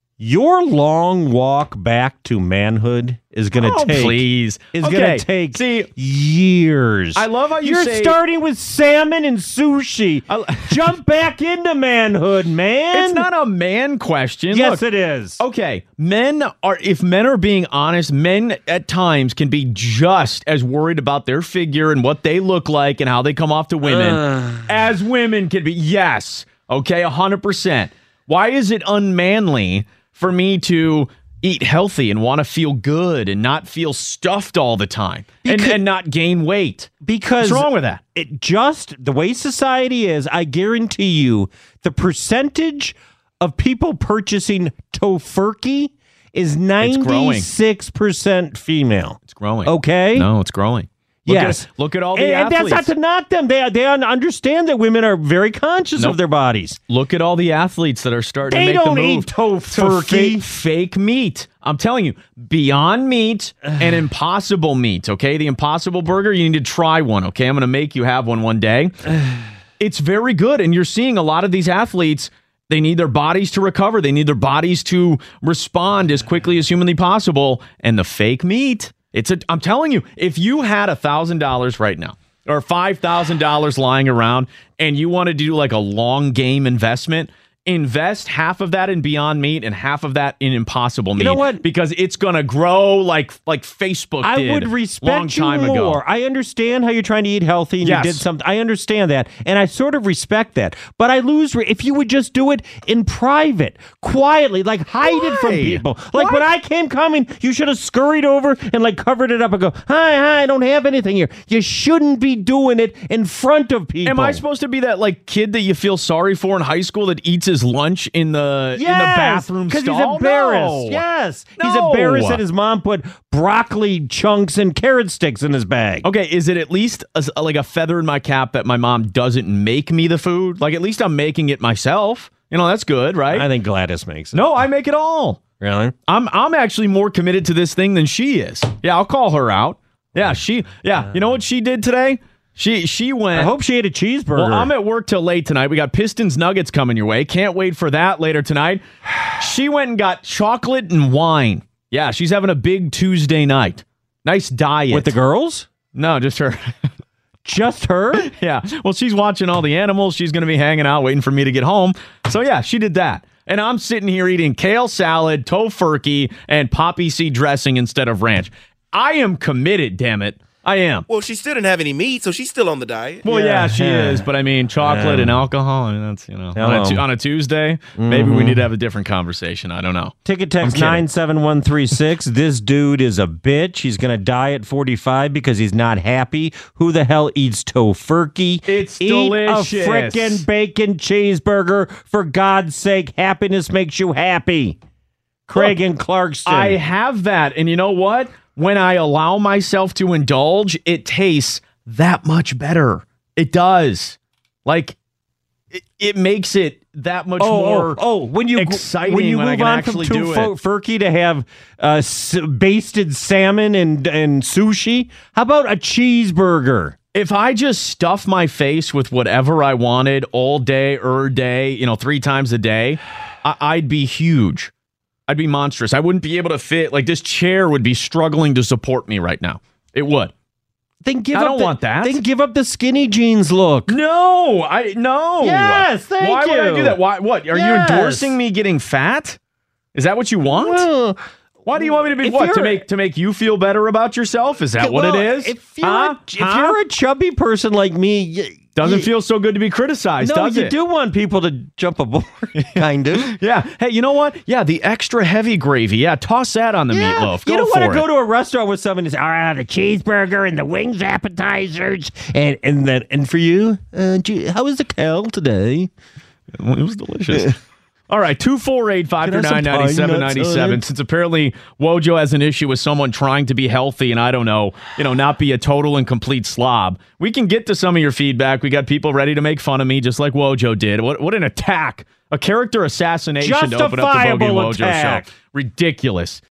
Your long walk back to manhood is going to Oh, take please. is Okay. going to take See, years. I love how you are say- starting with salmon and sushi. I- Jump back into manhood, man. it's not a man question. Yes, Look, oh, it is. okay. Men are, if men are being honest, men at times can be just as worried about their figure and what they look like and how they come off to women Ah. as women can be. Yes. Okay. 100%. Why is it unmanly for me to eat healthy and want to feel good and not feel stuffed all the time and, Because- and not gain weight? Because What's wrong with that? it just the way society is, I guarantee you, the percentage of people purchasing tofurkey is growing. 96% female. It's growing. Okay? No, it's growing. Look Yes. At, look at all the And, and athletes. that's not to knock them. They they understand that women are very conscious Nope. of their bodies. look at all the athletes that are starting They to make don't the move. eat tofurkey. To fa- fake meat. I'm telling you, Beyond Meat and Impossible Meat. Okay, the Impossible Burger. You need to try one. Okay, I'm going to make you have one one day. it's very good, and you're seeing a lot of these athletes. They need their bodies to recover. They need their bodies to respond as quickly as humanly possible. And the fake meat. It's a. I'm telling you, if you had a thousand dollars right now. Or five thousand dollars lying around, and you want to do like a long game investment, invest half of that in Beyond Meat and half of that in Impossible Meat. know what? Because it's gonna grow like like Facebook. I did would long respect time you ago. more. I understand how you're trying to eat healthy and Yes. you did something. I understand that, and I sort of respect that. But I lose re- if you would just do it in private, quietly, like hide it from Why? people. Like when I came coming, you should have scurried over and like covered it up and go, "Hi, hi, I don't have anything here." You shouldn't be doing it in front of people. Am I supposed to be that like kid that you feel sorry for in high school that eats his lunch in the in the bathroom because stall? he's embarrassed. No. Yes, he's No. embarrassed that his mom put broccoli chunks and carrot sticks in his bag. Okay, is it at least a s like a feather in my cap that my mom doesn't make me the food? Like at least I'm making it myself. You know that's good, right? I think Gladys makes it. no, I make it all. really. I'm I'm actually more committed to this thing than she is. Yeah, I'll call her out. Yeah, she. Yeah, you know what she did today? She she went. I hope she ate a cheeseburger. well, I'm at work till late tonight. We got Pistons Nuggets coming your way. Can't wait for that later tonight. She went and got chocolate and wine. Yeah, she's having a big Tuesday night. Nice diet. with the girls? no, just her. Just her? yeah. Well, she's watching all the animals. She's going to be hanging out, waiting for me to get home. So, yeah, she did that. And I'm sitting here eating kale salad, tofurkey, and poppy seed dressing instead of ranch. I am committed, damn it. I am. Well, she still didn't have any meat, so she's still on the diet. Well, yeah, she Yeah. is. But I mean, chocolate Yeah. and alcohol, I mean, that's, you know, on a, Hello. tu- on a Tuesday, maybe Mm-hmm. we need to have a different conversation. I don't know. Ticket text I'm kidding. 97136. this dude is a bitch. He's going to die at 45 because he's not happy. Who the hell eats tofurkey? It's Eat a delicious. frickin' bacon cheeseburger. For God's sake, happiness makes you happy. Craig and Clarkston. I have that. And you know what? When I allow myself to indulge, it tastes that much better. It does. Like, it, it makes it that much oh, more. oh, oh, when you exciting when you when I move can on from actually do it. tofurkey to have uh, s- basted salmon and and sushi, how about a cheeseburger? If I just stuff my face with whatever I wanted all day, er day, you know, three times a day, I, I'd be huge. I'd be monstrous. I wouldn't be able to fit. Like, this chair would be struggling to support me right now. It would. Then give I up don't the- want that. Then give up the skinny jeans look. No, I no. Yes, thank Why would I you. do that? Why? What? Are Yes. you endorsing me getting fat? Is that what you want? Well, Why do you want me to be if what? To you're- make to make you feel better about yourself? Is that what well, it is? If you're, Huh? a, if Huh? you're a chubby person like me, you, doesn't you- feel so good to be criticized, No, does you it? do want people to jump aboard, kind of. Yeah. Hey, you know what? Yeah, the extra heavy gravy. Yeah, toss that on the Yeah, meatloaf. Go you don't for want to it. go to a restaurant with someone who's all right, the cheeseburger and the wings appetizers, and and then and for you, uh, gee, how was the kale today? Well, It was delicious. All right, 248 539 9797. Since apparently Wojo has an issue with someone trying to be healthy and I don't know, you know, not be a total and complete slob, we can get to some of your feedback. We got people ready to make fun of me just like Wojo did. What, what an attack! A character assassination to open up the Bogey and Justifiable Wojo attack. show. Ridiculous.